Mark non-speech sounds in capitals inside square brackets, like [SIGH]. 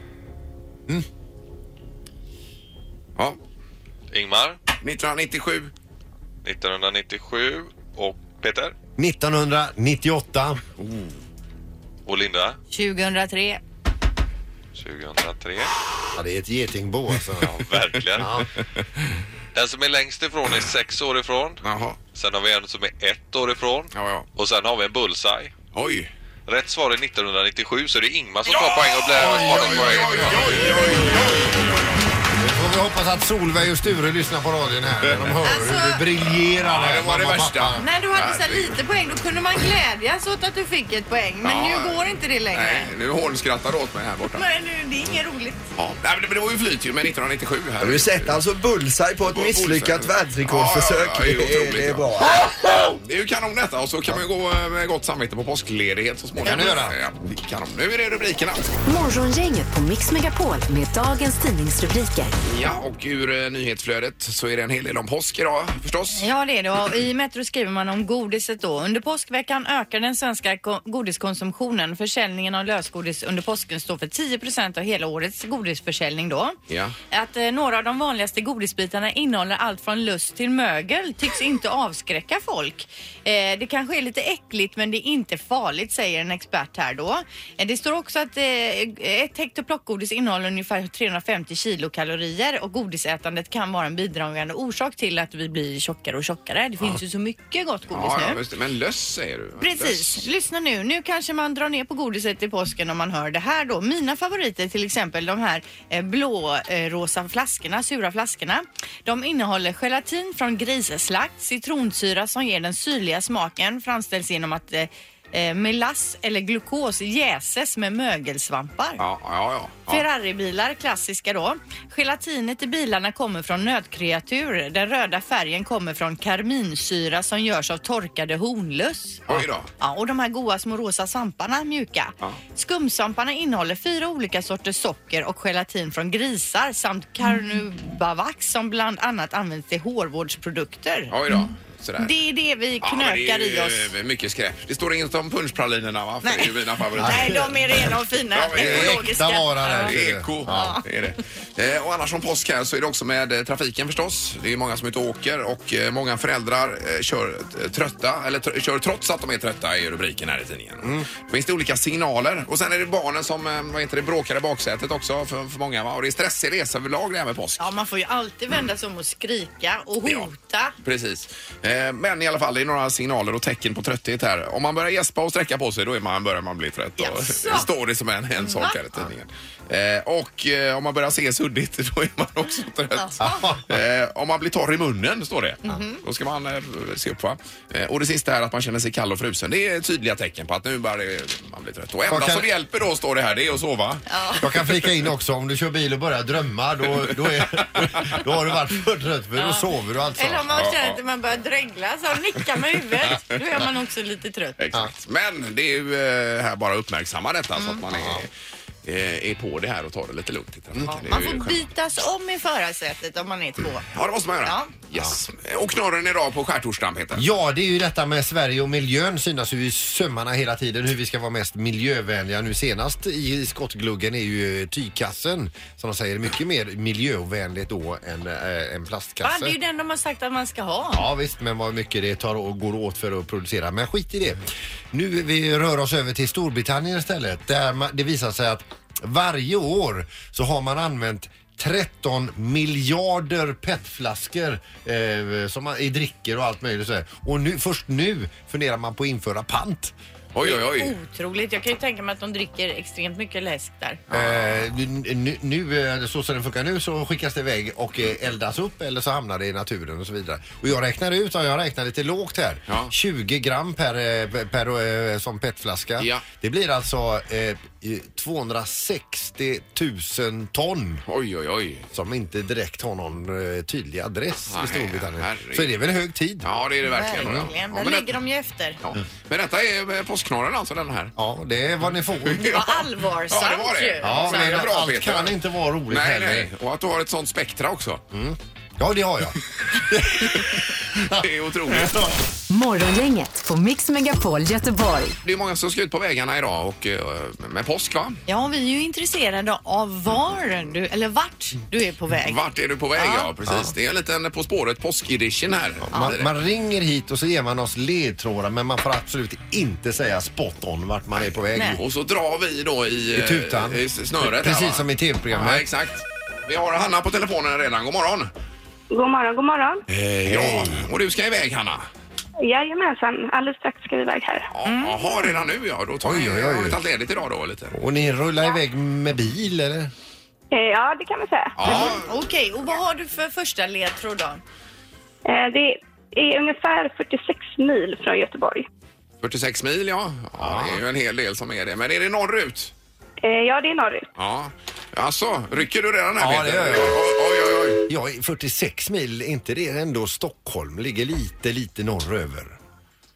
Mm. Ja, Ingmar, 1997. 1997 och Peter 1998. och Linda, 2003. 2003. Ja, det är ett getingbo alltså. Verkligen. Ja. Den som är längst ifrån är 6 år ifrån. Jaha. Sen har vi en som är 1 år ifrån. Ja, ja. Och sen har vi en bullseye. Oj. Rätt svar är 1997 så det är Ingmar som tar poäng och blir har den poäng. Nu får vi hoppas att Solveig och Sture lyssnar på radion här. när De hör hur det briljerar. Alltså, här, Ja, det var det mamma och värsta. pappa. När du hade så här lite poäng då kunde man glädjas åt att du fick ett poäng. Men Ja. nu går inte det längre. Nej, nu hånskrattar du åt mig här borta. Nej, nu, det är inget roligt. Ja. Nej, men det- det var ju flyt ju med 1997 här. Har du sett alltså bullseye på ett misslyckat världsrekordförsök? Ja, ja, ja, det är otroligt, det är ja. bra. Det är ju kanon detta och så kan man ju gå eh, med gott samvete på påskledighet så småningom. Det kan du göra. Ja, det kan de. Nu är det rubrikerna. Morgongänget på Mix Megapol med dagens tidningsrubriker. Ja, och ur eh, nyhetsflödet så är det en hel del om påsk idag förstås. Ja, det är det. Och I Metro skriver man om godiset då. Under påskveckan ökar den svenska ko- godiskonsumtionen. Försäljningen av lösgodis under påsken står för 10 av hela årets godisförsäljning då. Ja. Att eh, några av de vanligaste godisbitarna innehåller allt från lust till mögel tycks inte avskräcka folk. Eh, det kanske är lite äckligt men det är inte farligt säger en expert här då. Eh, det står också att eh, ett hekto plockgodis innehåller ungefär 350 kilokalorier och godisätandet kan vara en bidragande orsak till att vi blir tjockare och tjockare. Det finns ju så mycket gott godis Ja, nu. ja, just det. Men löss säger du. Precis. Löss. Lyssna nu. Nu kanske man drar ner på godiset i påsken om man hör det här då. Mina favoriter till exempel de här eh, blårosa flaskorna, sura flaskorna. De innehåller gelatin från grisslakt, citronsyra som ger den syrliga smaken, framställs genom att eh, eh, melass eller glukos jäses med mögelsvampar. Ja, ja, ja. ja. Ferraribilar, klassiska då. Gelatinet i bilarna kommer från nötkreatur. Den röda färgen kommer från karminsyra som görs av torkade hornlöss. Oj då. Ja, och de här goa små rosa svamparna, mjuka. Ja. Skumsvamparna innehåller fyra olika sorters socker och gelatin från grisar samt carnubavax som bland annat används till hårvårdsprodukter. Oj då. Sådär. Mm. Det är det vi Ja, men knökar det är ju, i oss. eh, Mycket skräp. Det står inget om punschpralinerna va? För Nej. det är ju mina favoriter. Nej, de är rena och fina. Ja, men det är äkta ekologiska. vara där. Ja. Det är Eko, det är det. Eh, Och annars som påsk här så är det också med eh, trafiken förstås. Det är många som inte åker och eh, många föräldrar eh, kör eh, trötta, eller tr- kör trots att de är trötta i rubriken här i tidningen. Då finns det olika signaler. Och sen är det barnen som, eh, vad heter det, bråkar i baksätet också för, för många va? Och det är stressig resa överlag det här med påsk. Ja, man får ju alltid vända sig om och skrika och Ja. hota. Precis. Eh, Men i alla fall, det är några signaler och tecken på trötthet här. Om man börjar gäspa och sträcka på sig, då är man, börjar man bli trött. Då Jaså? står det som en, en sak här i tidningen. Eh, Och eh, om man börjar se suddigt, [LAUGHS] då är man också Alltså. trött. Eh, Om man blir torr i munnen, står det. Då ska man eh, se upp, va? Eh, Och det sista här, att man känner sig kall och frusen. Det är tydliga tecken på att nu börjar det- man bli trött. Och enda kan- som hjälper då, står det här, det är att sova. Jag kan flika in också om du kör bil och börjar drömma då, då, är, då har du varit för trött för då sover du alltså. Eller om man känner att man börjar drömma regla, så nickar med huvudet. Då är man också lite trött. Exakt. Men det är ju eh, här bara att uppmärksamma detta så att man är, eh, är, är på det här och tar det lite lugnt i trafiken. Det är Man ju får skönt. bitas om i förarsätet om man är två. Ja, det måste man göra. Yes. Och knorren idag på skärtorsdagen, Peter. Ja, det är ju detta med Sverige och miljön synas ju i sömmarna hela tiden hur vi ska vara mest miljövänliga. Nu senast i skottgluggen är ju tygkassen som de säger mycket mer miljövänligt då än äh, en Ja, plastkasse. det är ju den de har sagt att man ska ha. Ja visst, men vad mycket det tar och går åt för att producera. Men skit i det. Nu vi rör oss över till Storbritannien istället där man, det visar sig att varje år så har man använt 13 miljarder petflaskor eh, som man, i drycker och allt möjligt. Så här. Och nu, först nu funderar man på att införa pant. Oj, oj, Oh. oj. Otroligt. Jag kan ju tänka mig att de dricker extremt mycket läsk där. Eh, nu- nu, nu, eh, så som den funkar nu så skickas det iväg och eh, eldas upp eller så hamnar det i naturen och så vidare. Och jag räknar ut, och jag räknar lite lågt här, Ja. 20 gram per, eh, per eh, som petflaska. Ja. Det blir alltså eh, i 260 000 ton Oj, oj, oj. som inte direkt har någon eh, tydlig adress Nej, i Storbritannien. herregud. Så det är väl hög tid. Ja, det är det verkligen. Verkligen. Ja, Där men, ligger det, de ju efter. ja. men detta är eh, påskknorren alltså, den här. Ja, det är vad [LAUGHS] ni får. Ja. Vad allvarsamt Ja, det var det. ju. Ja, men det är bra, allt Peter. kan inte vara roligt Nej, heller. nej. Och att du har ett sånt spektra också. Ja, det har jag. Det är otroligt. Morgongänget på Mix Megapol Göteborg. Det är många som ska ut på vägarna idag och eh, med påsk, va? Ja, vi är ju intresserade av var du, eller vart du är på väg. Vart är du på väg? Ja, precis. Det är en liten På spåret påskedition här. Man, Det är det. man ringer hit och så ger man oss ledtrådar men man får absolut inte säga spot on vart man är på väg. Nej. Och så drar vi då i, I tutan. eh, i s- snöret. Precis här, va? som i TV-programmet. Ja, exakt. Vi har Hanna på telefonen redan. God morgon. God morgon, god morgon. Ja, och du ska iväg Hanna? Jajamensan, alldeles strax ska vi iväg här. Ja, Mm. Jaha, redan nu ja. Då tar Oj, ni, oj, oj. har ni tagit ledigt idag då lite? Och ni rullar iväg med bil eller? Eh, ja, det kan man säga. Ja, Okej, och vad har du för första ledtråd då? Eh, det är ungefär 46 mil från Göteborg. 46 mil ja. ja. Det är ju en hel del som är det. Men är det norrut? Eh, ja, det är norrut. Ja. Alltså, rycker du redan här Ja, Peter? det gör jag. Oj, oj, oj. Ja, 46 mil, är inte det ändå Stockholm? Ligger lite, lite norröver.